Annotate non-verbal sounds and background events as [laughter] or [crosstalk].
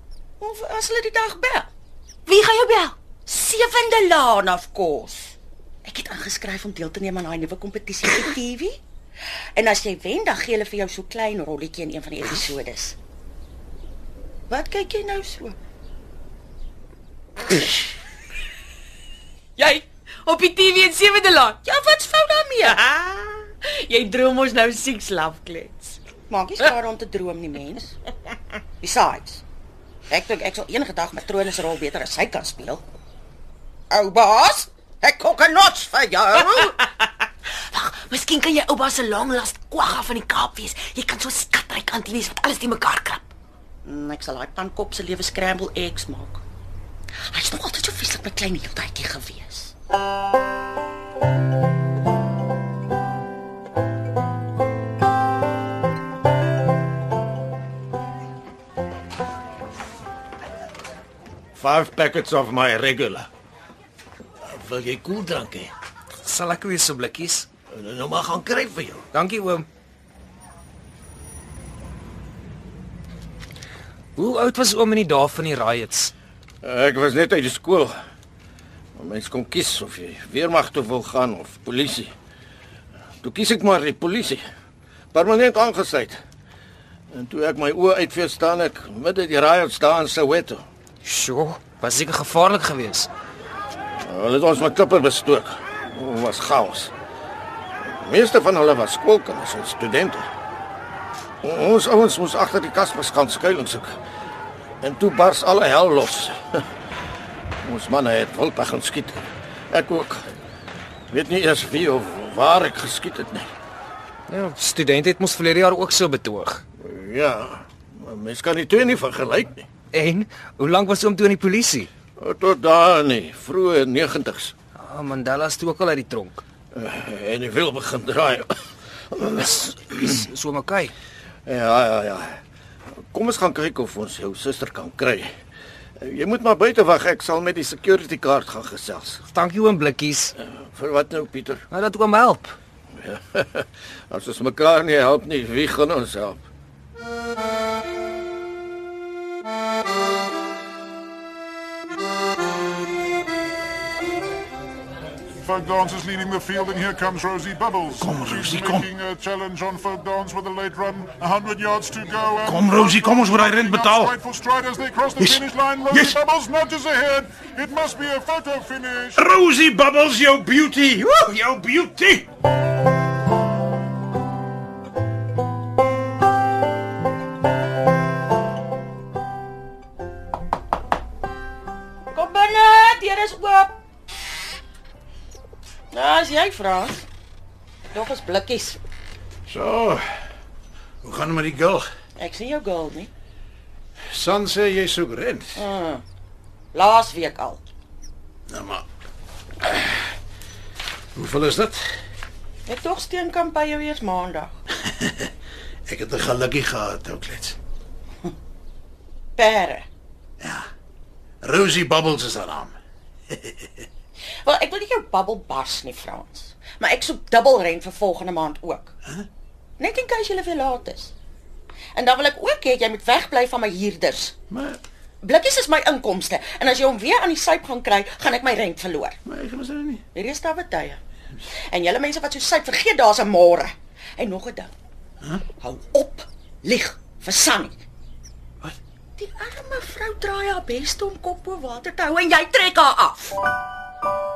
Of as hulle die dag bel? Wie gaan jou bel? Sewende laan of course. Ek het aangeskryf om deel te neem aan daai nuwe kompetisie vir TV. En as jy wen, dan gee hulle vir jou so klein rolletjie in een van die episodes. Wat kyk jy nou so? Jy op die TV in Sewende Laan. Ja, wat's fout daarmee? Jy droom ons nou seks love klets. Maak nie skade om te droom nie, mens. Besides, ek dink ek sal enige dag matrones rol beter as hy kan speel. Ou baas, ek kook 'n notch vir jou. Wag, miskien kan jy oupa se long last kwagga van die Kaap wees. Jy kan so skatryk aan wees wat alles te mekaar krap. Mm, Ek sal daai pankop se lewe scramble eggs maak. Hy's nog altyd so vieslik met klein heeltydjie gewees. Five packets of my regular. Wil jy koeldrank hê? Sal ek weer so blikkies? Nou maar gaan kry vir jou. Dankie oom. Hoe oud was oom in die dae van die riots? Ek was net uit die skool. Maar mens kon kies of jy weermag toe wil gaan of polisie. Toe kies ek maar die polisie. Permanent aangesluit. En toe ek my oë uitvee staan ek midde die riot staan in Soweto. Sjoe, was seker gevaarlik geweest. Hulle het ons met klippe bestook. Dit was chaos. Meeste van hulle was skoolkinders en studente. O- Ons ouens moes agter die kasbas gaan skuilings soek. En toe bars alle hel los. [laughs] Ons manne het wild begin skiet. Ek ook. Weet nie eers wie of waar ek geskiet het nee. nie. Ja, studente het mos verlede jaar ook so betoog. Ja, maar mens kan die twee nie vergelyk nie. En hoe lank was oom toe in die polisie? Tot daar nie, vroeë 90s. Ah, Mandela is toe ook al uit die tronk. En die wiel begin draai. Is so makai. Ja, ja, ja. Kom ons gaan kyk of ons jou suster kan kry. Jy moet maar buite wag, ek sal met die security kaart gaan gesels. Dankie oom Blikkies. Vir wat nou, Pieter? Nou dat oom help. As ons mekaar nie help nie, wie gaan ons help? Folk Dance is leading the field, and here comes Rosie Bubbles. Kom, Rosie, She's kom. making a challenge on Folk Dance with a late run. 100 yards to go. and- Kom, Rosie, kom, ons moet daai rent betaal. Stride for stride as they cross the Yes. finish line. Rosie Yes. Bubbles nudges ahead. It must be a photo finish. Rosie Bubbles, jou beauty. Woe, jou beauty. Kom binne, deur is oop. Nou, as jy vra. Nog eens blikkies. So. Hoe gaan dit met die girl? Ek sien jou gold nie. San sê jy soek rent. Laas week al. Nou maar. eh, Hoeveel is dit? Ek tog steen kan by jou eers maandag. Ek het 'n gelukkie gehad, ou klets. Pere. Rosie Bubbles is haar naam. Wel, ek wil nie jou bubble bars nie, Frans. Maar ek soek dubbel rent vir volgende maand ook. Huh? Net in case jy weer laat is. En dan wil ek ook hê jy moet wegbly van my huurders. Maar Blikkies is my inkomste en as jy hom weer aan die syp gaan kry, gaan ek my rent verloor. maar ek was daar nie. Hierdie is daar baie. En julle mense wat so syp vergeet daar's 'n môre. En nog 'n ding. Huh? Hou op lieg vir Sunny. Wat? Die arme vrou draai haar bes om kop bo water te hou en jy trek haar af.